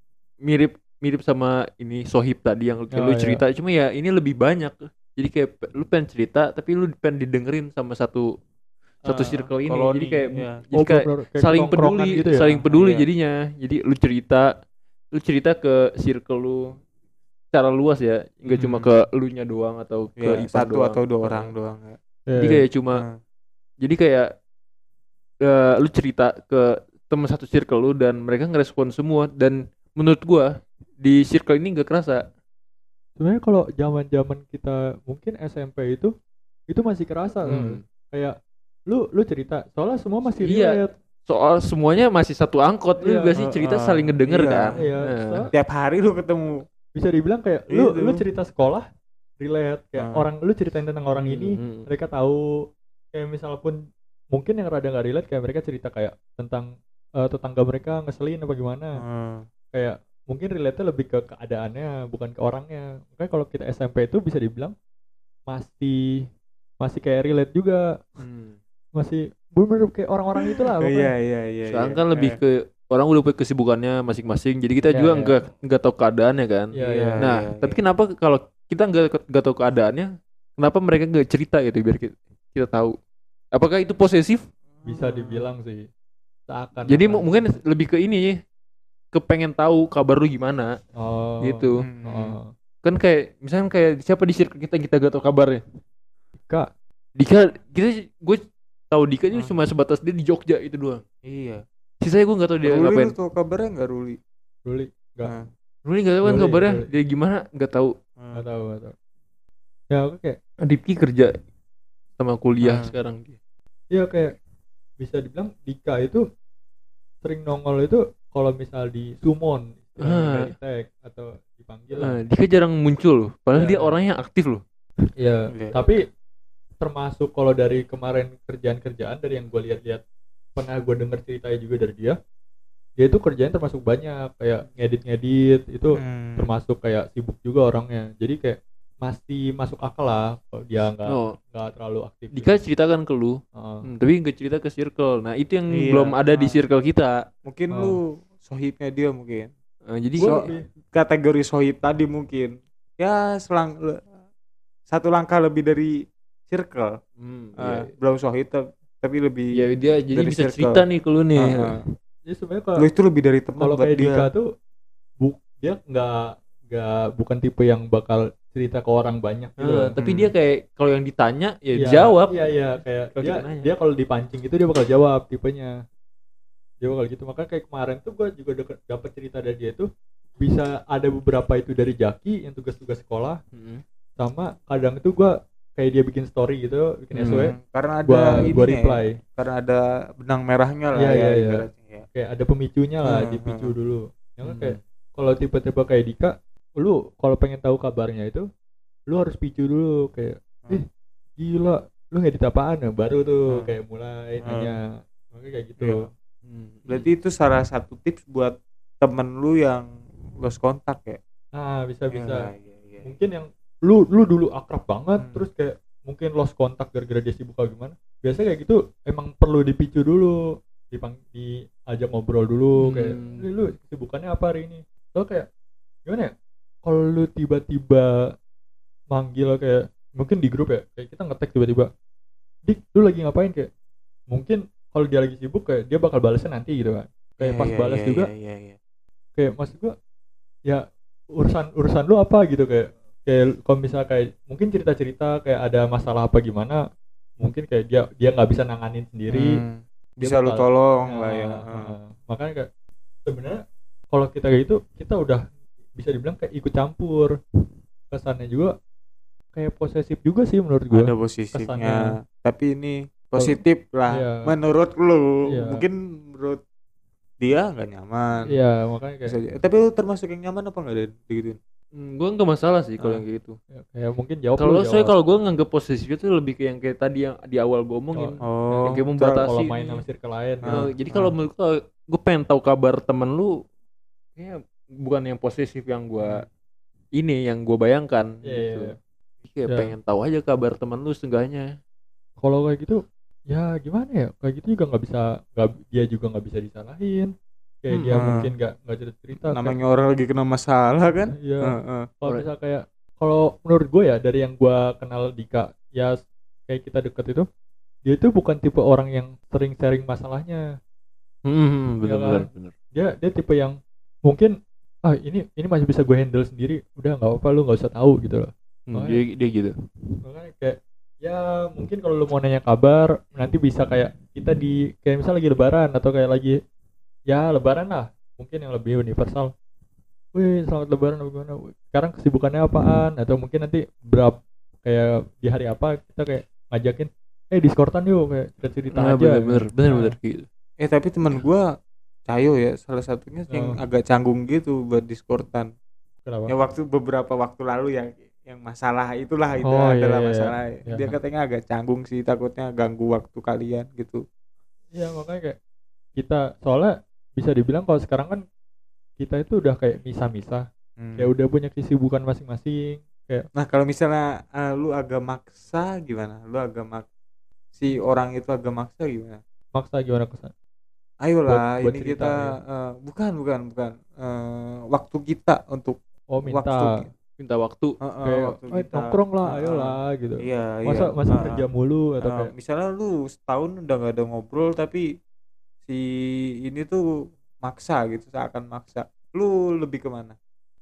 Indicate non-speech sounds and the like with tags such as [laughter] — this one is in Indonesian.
mirip mirip sama ini sohib tadi yang kayak Oh, lu iya. cerita cuma ya ini lebih banyak jadi kayak pe- lu pengen cerita tapi lu pengen didengerin sama satu satu Ah, circle ini koloni, jadi kayak iya. jadi Oh, kayak bener-bener kayak saling ketongkrongan peduli gitu ya? saling peduli Iya. jadinya jadi lu cerita lu cerita ke circle lu secara luas ya nggak cuma Hmm. ke lu nya doang atau ke Iya, Ipan satu doang. atau dua orang doang ya. jadi Iya. kayak cuma Nah, jadi kayak eh, lu cerita ke teman satu circle lu dan mereka ngerespon semua dan menurut gua di circle ini nggak kerasa sebenarnya kalau zaman zaman kita mungkin SMP itu itu masih kerasa tau Hmm. nggak? kayak lu lu cerita soalnya semua masih Iya. relate soal semuanya masih satu angkot lu Iya. juga sih cerita Heeh. saling ngedenger Iya. kan Iya, Nah. soalnya tiap hari lu ketemu bisa dibilang kayak lu Gitu. lu cerita sekolah relate kayak Ah. orang lu ceritain tentang orang ini Hmm. mereka tahu kayak misal pun mungkin yang rada nggak relate kayak mereka cerita kayak tentang eh, tetangga mereka ngeselin apa gimana Hmm. kayak mungkin relate lebih ke keadaannya bukan ke orangnya makanya kalau kita SMP itu bisa dibilang masih masih kayak relate juga Hmm. masih bener-bener kayak orang-orang [laughs] itulah iya pokoknya iya iya sekarang iya. kan lebih Eh, ke orang udah punya kesibukannya masing-masing jadi kita Iya, juga iya. nggak nggak tahu keadaannya kan Iya, iya, nah iya, tapi iya. kenapa kalau kita nggak nggak tahu keadaannya kenapa mereka nggak cerita gitu biar kita, kita tahu apakah itu posesif bisa dibilang sih seakan jadi mu- mungkin gitu. lebih ke ini kepengen tahu kabar lu gimana oh, gitu Hmm. oh. kan kayak misalnya kayak siapa di circle kita kita gak tahu kabarnya Dika. Dika kita gue tahu Dika itu Hmm. cuma sebatas dia di Jogja itu doang Iya. sisanya gue gak tahu dia Ruli ngapain lu tau kabarnya nggak Ruli? Ruli Nggak. Nah, Ruli gak tahu kan Ruli, kabarnya Ruli. dia gimana gak tahu hmm. nggak tahu nggak tahu ya oke kayak Rifki kerja sama kuliah Ah. sekarang ya kayak bisa dibilang Dika itu sering nongol itu kalau misal di summon Ah. di tag atau dipanggil lah. Nah, Dika jarang muncul loh. Padahal Ya. dia orangnya aktif loh. ya Iya. tapi termasuk kalau dari kemarin kerjaan-kerjaan dari yang gue lihat-lihat pernah gue denger ceritanya juga dari dia dia itu kerjanya termasuk banyak kayak ngedit-ngedit itu Hmm. termasuk kayak sibuk juga orangnya jadi kayak masih masuk akal lah kalau dia Ah. nggak Oh, nggak terlalu aktif gitu. Dika ceritakan ke lu, Heeh. hmm, tapi nggak cerita ke circle. Nah, itu yang Iya. belum ada di Ah. circle kita. Mungkin Oh. lu sohibnya dia mungkin. Eh, jadi Gua so- lebih- Kategori sohib tadi mungkin. Ya selang le- satu langkah lebih dari circle. Hmm, Ah, belum sohib tep- tapi lebih iya. Ya, dia jadi Dari bisa circle. cerita nih ke lu nih. Ah, jadi sebenarnya ah. iya. kalau Lu itu lebih dari teman kalau buat kayak Dika dia. tuh bu- dia nggak nggak bukan tipe yang bakal cerita ke orang banyak gitu Ah, loh. tapi Hmm. dia kayak kalau yang ditanya ya, Iya, jawab. iya iya kayak Kalau dia, kita ya? nanya. dia kalau dipancing itu dia bakal jawab tipenya dia bakal gitu makanya kayak kemarin tuh gue juga deket- dapet cerita dari dia tuh bisa ada beberapa itu dari Jaki yang tugas-tugas sekolah Hmm. sama kadang itu gue kayak dia bikin story gitu bikin SW Hmm, Karena ada gue gue ininya ya, reply karena ada benang merahnya lah Iya, ya, iya, iya. ibaratnya ya. kayak ada pemicunya lah Hmm, dipicu hmm. dulu jangan Hmm. kayak kalau tipe-tipe kayak Dika lu kalau pengen tahu kabarnya itu lu harus picu dulu kayak ih gila lu ngedit apaan ya baru tuh Hmm. kayak mulai Hmm. nanya makanya kayak gitu Iya. Hmm. Berarti itu salah satu tips buat temen lu yang lost kontak ya. ah bisa bisa Ya, iya, iya. mungkin yang lu lu dulu akrab banget Hmm. terus kayak mungkin lost kontak gara-gara dia sibuk atau gimana biasanya kayak gitu emang perlu dipicu dulu dipang diajak ngobrol dulu kayak Hmm. "Li, lu kesibukannya apa hari ini lo kayak gimana ya kalau lu tiba-tiba manggil kayak mungkin di grup ya kayak kita ngetek tiba-tiba dik lu lagi ngapain kayak mungkin kalau dia lagi sibuk kayak dia bakal balesnya nanti gitu kan kayak Iya, pas iya, balas iya, juga iya, iya. kayak maksud gua ya urusan urusan lu apa gitu kayak kayak kalau misal kayak mungkin cerita cerita kayak ada masalah apa gimana mungkin kayak dia dia nggak bisa nanganin sendiri Hmm. bisa lu bakal- tolong lah ya. Nah, makanya kayak sebenarnya kalau kita kayak gitu kita udah bisa dibilang kayak ikut campur kesannya juga kayak posesif juga sih menurut Heeh. gue Ada posisinya. kesannya. Tapi ini positif lah Iya. menurut lu. Iya. Mungkin menurut dia nggak nyaman. iya makanya kayak Bisa aja. Tapi lu termasuk yang nyaman apa enggak dari digituin? Hmm, gue nggak masalah sih kalau Ah. yang kayak gitu. ya, kayak mungkin jawab lu, Kalau saya jawab. kalau gue nganggap posesif itu lebih ke yang kayak tadi yang di awal gue omongin. Oh. Kayak membatasi. kalau sih main ini. sama circle lain Gitu. gitu. Ah. Jadi kalau menurut gue, gue pengen tahu kabar temen lu, ya bukan yang posesif yang gue ini yang gue bayangkan. gitu. Iya, iya, iya. Jadi kayak Ya. pengen tahu aja kabar temen lu seenggaknya. kalau kayak gitu ya gimana ya kayak gitu juga nggak bisa nggak dia juga nggak bisa disalahin kayak Hmm. dia Ah. mungkin nggak nggak cerita cerita Namanya orang lagi kena masalah kan? iya Heeh. kalau Alright. misal kayak kalau menurut gue ya dari yang gue kenal Dika ya kayak kita deket itu dia itu bukan tipe orang yang sering sharing masalahnya Hmm, bener, bener, bener, bener, dia dia tipe yang mungkin ah ini ini masih bisa gue handle sendiri udah nggak apa-apa lu nggak usah tahu gitu loh Oh, dia, dia gitu. makanya kayak ya mungkin kalau lu mau nanya kabar nanti bisa kayak kita di kayak misal lagi lebaran atau kayak lagi ya lebaran lah mungkin yang lebih universal wih selamat lebaran apa gimana Wih, sekarang kesibukannya apaan atau mungkin nanti berapa kayak di hari apa kita kayak ngajakin eh diskortan yuk kayak cerita cerita Nah, aja bener, bener, bener, Nah, bener, gitu. Eh tapi teman gua Cayo ya salah satunya yang Oh. agak canggung gitu buat diskortan. kenapa Ya waktu beberapa waktu lalu yang yang masalah itulah itu Oh, iya, adalah iya, masalah. iya. Dia katanya agak canggung sih takutnya ganggu waktu kalian gitu. ya makanya kayak kita soalnya bisa dibilang kalau sekarang kan kita itu udah kayak misah-misah Hmm. kayak udah punya kesibukan masing-masing Nah kalau misalnya eh, lu agak maksa gimana? Lu agak mak si orang itu agak maksa gimana? maksa gimana kesan Ayolah Buat- buat ini cerita, kita ya. eh, bukan bukan bukan Eh, waktu kita untuk oh waktu minta Minta waktu. eh, eh, kayak waktu "Eh, kita. nongkrong lah Ah, ayolah gitu Iya iya. masa masa Ah, kerja mulu atau ah, kayak misalnya lu setahun udah gak ada ngobrol tapi si ini tuh maksa gitu seakan maksa. Lu lebih kemana?